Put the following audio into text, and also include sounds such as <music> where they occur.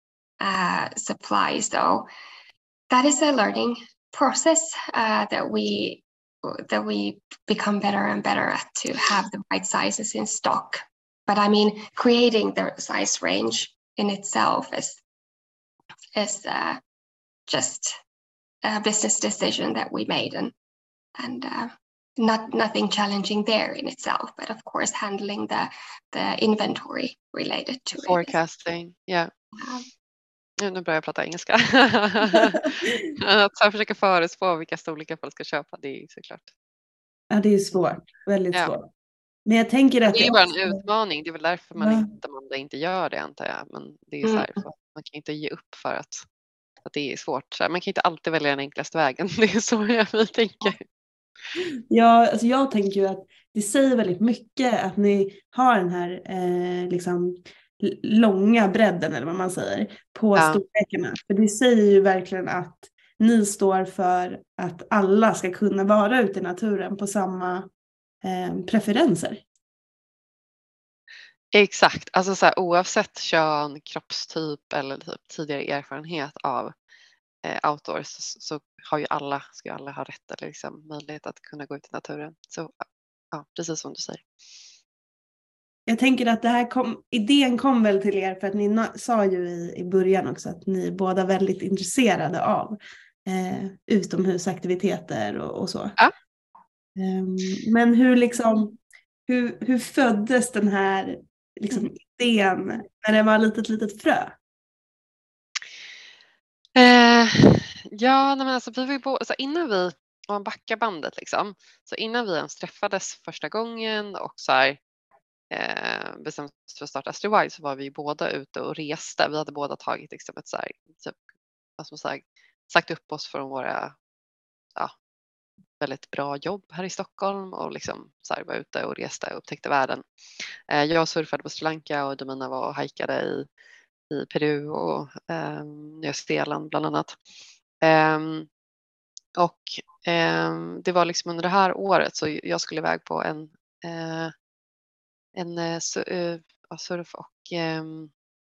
uh, supply so that is a learning process uh, that we that we become better and better at to have the right sizes in stock but i mean creating the size range in itself is is uh, just a business decision that we made and and uh, not nothing challenging there in itself but of course handling the the inventory related to forecasting it. yeah Nu börjar jag prata engelska. <laughs> <laughs> att så försöka förutspå vilka storlekar folk ska köpa, det är såklart. Ja, det är svårt. Väldigt ja. svårt. Men jag tänker att det är bara en utmaning. Det är väl därför man, ja. inte, man inte gör det antar jag. Men det är så här, mm. man kan inte ge upp för att, att det är svårt. Man kan inte alltid välja den enklaste vägen. <laughs> Det är så jag tänker. Ja, alltså jag tänker ju att det säger väldigt mycket att ni har den här eh, liksom, långa bredden eller vad man säger på ja. storlekarna. För det säger ju verkligen att ni står för att alla ska kunna vara ute i naturen på samma eh, preferenser. Exakt, alltså så här, oavsett kön, kroppstyp eller typ tidigare erfarenhet av eh, outdoors så, så, har ju alla, ska alla ha rätt eller liksom möjlighet att kunna gå ut i naturen. Så ja, precis som du säger. Jag tänker att det här kom, idén kom väl till er för att ni sa ju i, i början också att ni är båda väldigt intresserade av eh, utomhusaktiviteter och, och så. Ja. Um, men hur liksom, hur, hur föddes den här liksom, mm. idén när det var ett litet, litet frö? Eh, ja, men alltså, vi var ju på, alltså, innan vi, om man backar bandet liksom, så innan vi ens träffades första gången och så här, eh, bestämde oss för att starta Astrid Wild så var vi båda ute och reste. Vi hade båda tagit liksom, ett så här, typ, vad som sagt, sagt upp oss från våra ja, väldigt bra jobb här i Stockholm och liksom så här, var ute och reste och upptäckte världen. Eh, jag surfade på Sri Lanka och Domina var och hajkade i, i Peru och eh, Nya Zeeland bland annat. Eh, och eh, det var liksom under det här året så jag skulle iväg på en, eh, en eh, eh, surf och ehm,